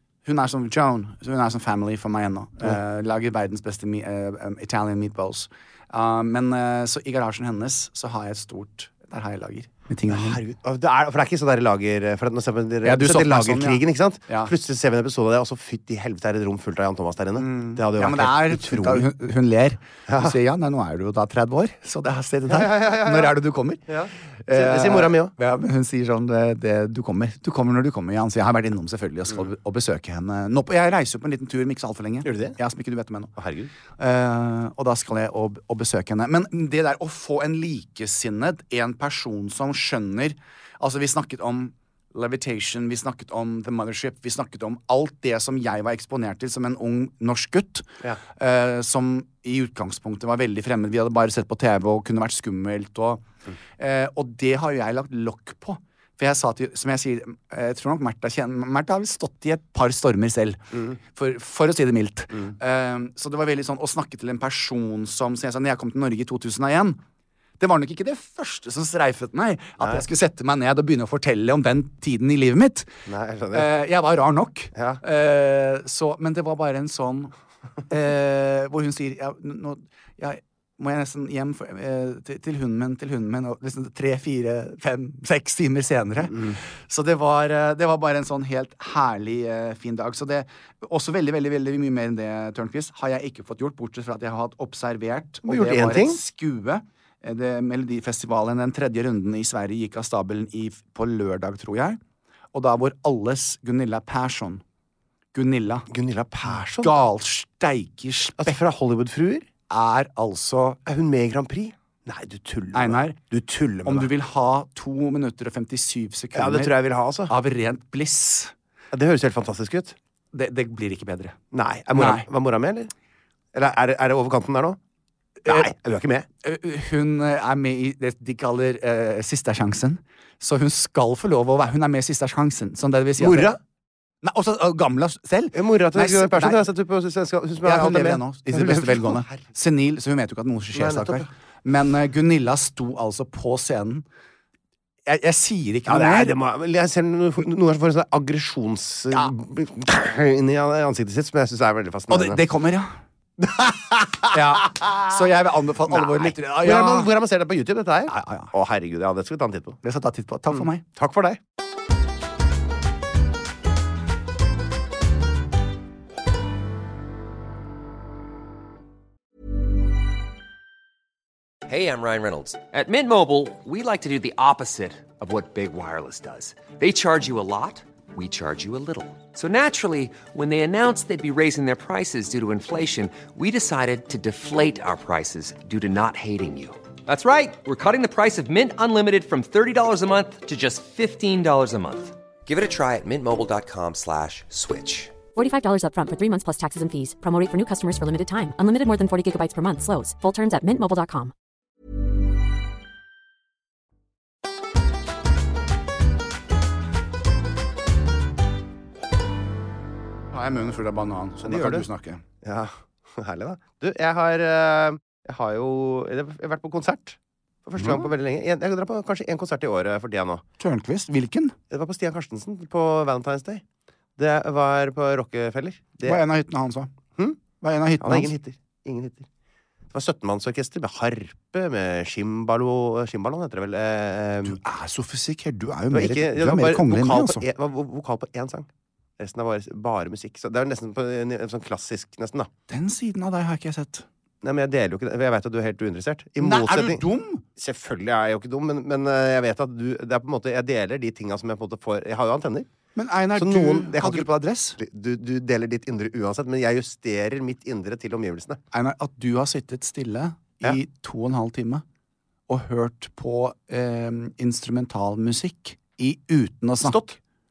Hun er som Joan. så Hun er som family for meg ennå. Eh, lager verdens beste mi eh, um, Italian meatballs. Ah, men eh, så i garasjen hennes så har jeg et stort Der har jeg lager. Med tingene mine. Herregud. Å, Det er, for det er ikke sånn der lager... For at nå ser vi, dere, Ja, du du setter sovner sånn, ja. lagerkrigen, ikke sant? Ja. Plutselig ser vi en episode av det, og så fytti helvete er det et rom fullt av Jan Thomas der inne. Det hadde jo Mm. Ja, men det vært er, helt utrolig. hun, hun ler. Hun sier ja, nei, nå er du jo da 30 år, så det her stedet der. Når er det du kommer? Ja. Sier- det sier mora mi også. Eh, Ja, men hun sier sånn det, det, du, kommer. du kommer når du kommer, Jan. Så jeg har vært innom selvfølgelig og skal og besøke henne. Nå, på- jeg reiser jo på en liten tur om ikke så altfor lenge. Mm. Gjør du det? Ja, som ikke du vet om ennå. Å, herregud. Eh, og da skal jeg og, og besøke henne. Men det der å få en likesinnet, en person som skjønner Altså, vi snakket om Levitation, vi snakket om The Mothership, vi snakket om alt det som jeg var eksponert til som en ung norsk gutt. Ja. eh, som i utgangspunktet var veldig fremmed. Vi hadde bare sett på TV og kunne vært skummelt. Og, eh, og det har jo jeg lagt lokk på. For jeg sa til, som jeg sier, eh, jeg tror nok Märtha kjenner Märtha har vel stått i et par stormer selv, for, for å si det mildt. Eh, så det var veldig sånn å snakke til en person som Så jeg sa, når jeg kom til Norge i 2001 det var nok ikke det første som streifet meg, at jeg skulle sette meg ned og begynne å fortelle om den tiden i livet mitt. Nei, jeg skjønner. Eh, jeg var rar nok. Ja. Eh, så, men det var bare en sånn eh, Hvor hun sier ja, n- nå, jeg, Må jeg nesten hjem for, eh, til, til hunden min, til hunden min Og liksom tre, fire, fem, seks timer senere. Mm. Så det var, eh, det var bare en sånn helt herlig, eh, fin dag. Så det Også veldig, veldig veldig mye mer enn det, Tørnquist, har jeg ikke fått gjort, bortsett fra at jeg har hatt observert. har gjort det én var ting. et skue. Eh, Det, Melodifestivalen, den tredje runden i Sverige, gikk av stabelen i, på lørdag, tror jeg. Og da hvor alles Gunilla Persson Gunilla Gunilla Persson? Galsteike Altså, fra Hollywood-fruer? er altså Er hun med i Grand Prix? Nei, du tuller med Einar, meg. Du tuller Om med du meg. vil ha 2 minutter og 57 sekunder Ja, det tror jeg jeg vil ha, altså. av rent bliss Ja, Det høres helt fantastisk ut. det, det blir ikke bedre. Nei. Er mora, Nei. Var mora med, eller? Eller er, er det over kanten der nå? Nei, du er ikke med. Eh, Hun eh, er med i det de kaller eh, Siste sjansen. Så hun skal få lov å være Hun er med i Siste sjansen. Sånn det vil si at- Mora? Nei, også eh, gamla selv. Ja, Mora til Nei, Gunilla s- Persson? nei. Jeg har sett henne på svenska. Hun som er Ja, hun alltid lever med. ennå, i Ja, sitt hun beste lever- velgående. Å, herregud. Senil, så hun vet jo ikke at noe skjer. Nei, nettopp, stakkar. Men eh, Gunilla sto altså på scenen. Jeg, jeg sier ikke Ja, det noe er, mer. det må, vel, jeg ser noen noen som får en sånn aggresjons... Inni ansiktet sitt, som jeg syns er veldig Og det, fascinerende. det kommer, ja. ja. Så jeg vil anbefale alle våre Nei. lyttere Hvor ja. er man- Hvor er man ser det på YouTube, dette her? Ja, ja, ja. Å, herregud, ja, det skal vi ta en titt på. Det skal jeg ta titt på. Takk for meg. Takk for deg. Hey, I'm Ryan Reynolds. At Mint Mobile, we like to do the opposite of what Big Wireless does. They charge you a lot, we charge you a little. So naturally, when they announced they'd be raising their prices due to inflation, we decided to deflate our prices due to not hating you. That's right, we're cutting the price of Mint Unlimited from $30 a month to just $15 a month. Give it a try at mintmobile.com slash switch. $45 upfront for three months plus taxes and fees. Promo rate for new customers for limited time. Unlimited more than 40 gigabytes per month. Slows. Full terms at mintmobile.com. Har jeg munnen full av banan. Sånn, da gjør kan det. du snakke. Ja, herlig, da. Du, jeg har, eh, jeg har jo jeg har vært på konsert. For første gang på veldig lenge. Jeg, jeg drar på kanskje én konsert i året for tida nå. Tørnquist? Hvilken? Det var på Stian Karstensen på Valentine's Day. Det var på Rockefeller. Det, Var en av hyttene hans òg. Hm? Var en av han hyttene har hans. ingen hitter. Ingen hitter. Det var 17-mannsorkester med harpe, med skimbalo Skimbalon heter det vel. eh, Du er sofisikert. Du er jo det var mer, ikke, du det er var mer bare kongelig enn vokal på, meg, altså. en, var vo- vokal på én sang. Resten er bare, bare musikk. Så det er nesten på, en, en sånn klassisk, nesten, da. Den siden av deg har ikke jeg sett. Nei, men jeg deler jo ikke det. Jeg vet at du er helt uinteressert. I Nei, er du motsetning- dum? Selvfølgelig er jeg jo ikke dum, men, men eh, jeg vet at du det er på en måte, Jeg deler de tinga som jeg på en måte får Jeg har jo antenner. Men Einar, Så noen- du jeg kan hadde ikke- du på deg dress? Du, du deler ditt indre uansett, men jeg justerer mitt indre til omgivelsene. Einar, at du har sittet stille Ja. i to og en halv time og hørt på eh, instrumentalmusikk i, uten å snakke.